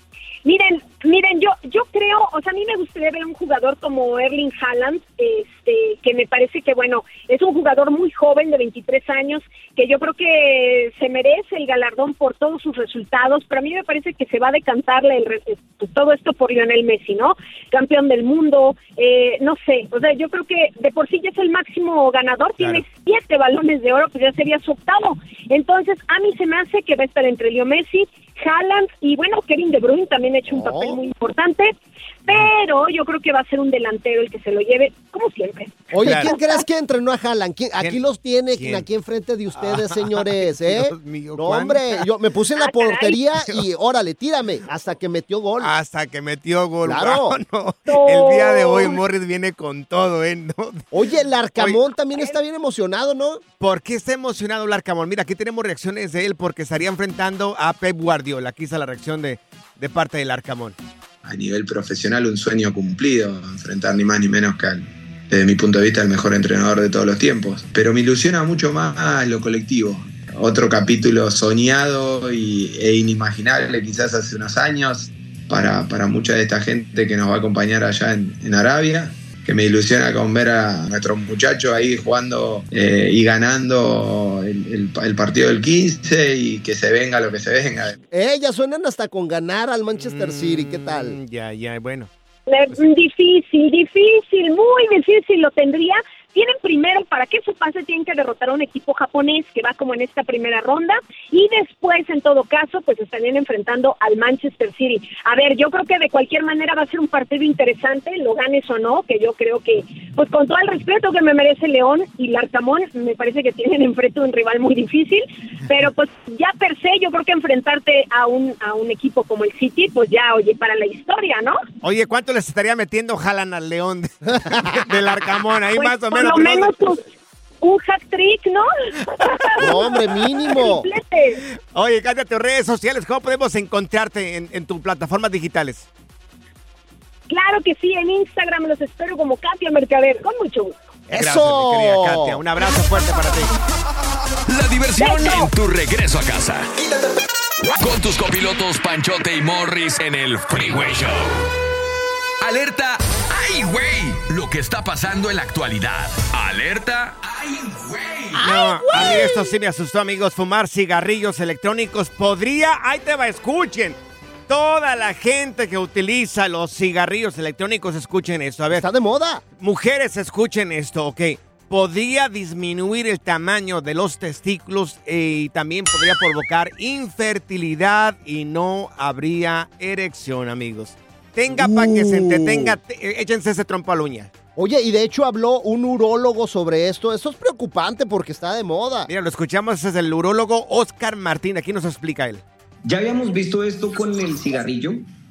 Miren, miren, yo yo creo, o sea, a mí me gustaría ver un jugador como Erling Haaland, este, que me parece que, bueno, es un jugador muy joven de 23 años, que yo creo que se merece el galardón por todos sus resultados, pero a mí me parece que se va a decantarle el todo esto por Lionel Messi, ¿no? Campeón del mundo, eh, no sé, o sea, yo creo que de por sí ya es el máximo ganador, tiene siete balones de oro, pues ya sería su octavo. Entonces, a mí se me hace que va a estar entre Leo Messi, Haaland y bueno, Kevin De Bruyne también ha hecho un papel muy importante, pero yo creo que va a ser un delantero el que se lo lleve, como siempre. Oye, ¿quién crees que entrenó a Haaland? ¿Quién- Aquí los tiene, ¿Quién? aquí enfrente de ustedes, señores, ¿eh? Dios mío, no, hombre, yo me puse en la Ah, portería y órale, tírame, hasta que metió gol. Hasta que metió gol. Claro. Wow, no. El día de hoy Morris viene con todo, ¿eh? No. Oye, el Arcamón también está bien emocionado, ¿no? ¿Por qué está emocionado el Arcamón? Mira, aquí tenemos reacciones de él porque estaría enfrentando a Pep Guardiola. Aquí está la reacción de, de parte del Arcamón. a nivel profesional un sueño cumplido, enfrentar ni más ni menos que al, desde mi punto de vista, el mejor entrenador de todos los tiempos. Pero me ilusiona mucho más lo colectivo. Otro capítulo soñado e inimaginable quizás hace unos años para, para mucha de esta gente que nos va a acompañar allá en, en Arabia, que me ilusiona con ver a nuestros muchachos ahí jugando eh, y ganando el, el- el partido del 15 y que se venga lo que se venga. Eh, ya suenan hasta con ganar al Manchester City, ¿qué tal? Ya, ya, bueno. Eh, Difícil, difícil, muy difícil lo tendría. Tienen primero, para que eso pase, tienen que derrotar a un equipo japonés que va como en esta primera ronda y después, en todo caso, pues estarían enfrentando al Manchester City. A ver, yo creo que de cualquier manera va a ser un partido interesante, lo ganes o no, que yo creo que, pues con todo el respeto que me merece León y Larcamón, me parece que tienen enfrente un rival muy difícil, pero pues ya per se, yo creo que enfrentarte a un, a un equipo como el City, pues ya, oye, para la historia, ¿no? Oye, ¿cuánto les estaría metiendo Jalan al León de- del Arcamón? Ahí Pues, más o por menos. lo menos un, un hat trick, ¿no? No, hombre, mínimo. Oye, cállate tus redes sociales. ¿Cómo podemos encontrarte en, en tus plataformas digitales? Claro que sí, en Instagram los espero como Katia Mercader, con mucho gusto. Gracias, mi querida Katia. Un abrazo fuerte para ti. La diversión en tu regreso a casa. Con tus copilotos Panchote y Morris en el Freeway Show. Alerta. ¡Ay, güey! Lo que está pasando en la actualidad. Alerta. No, a mí esto sí me asustó, amigos. Fumar cigarrillos electrónicos podría. Ahí te va, escuchen. Toda la gente que utiliza los cigarrillos electrónicos, escuchen esto. A ver. Está de moda. Mujeres, escuchen esto, ok. podía disminuir el tamaño de los testículos eh, y también podría provocar infertilidad y no habría erección, amigos. Tenga para que se entretenga, te- eh, échense ese trompo a la uña. Oye, y de hecho habló un urólogo sobre esto. Esto es preocupante porque está de moda. Mira, lo escuchamos, es el urólogo Oscar Martín, aquí nos explica él. Ya habíamos visto esto con el cigarrillo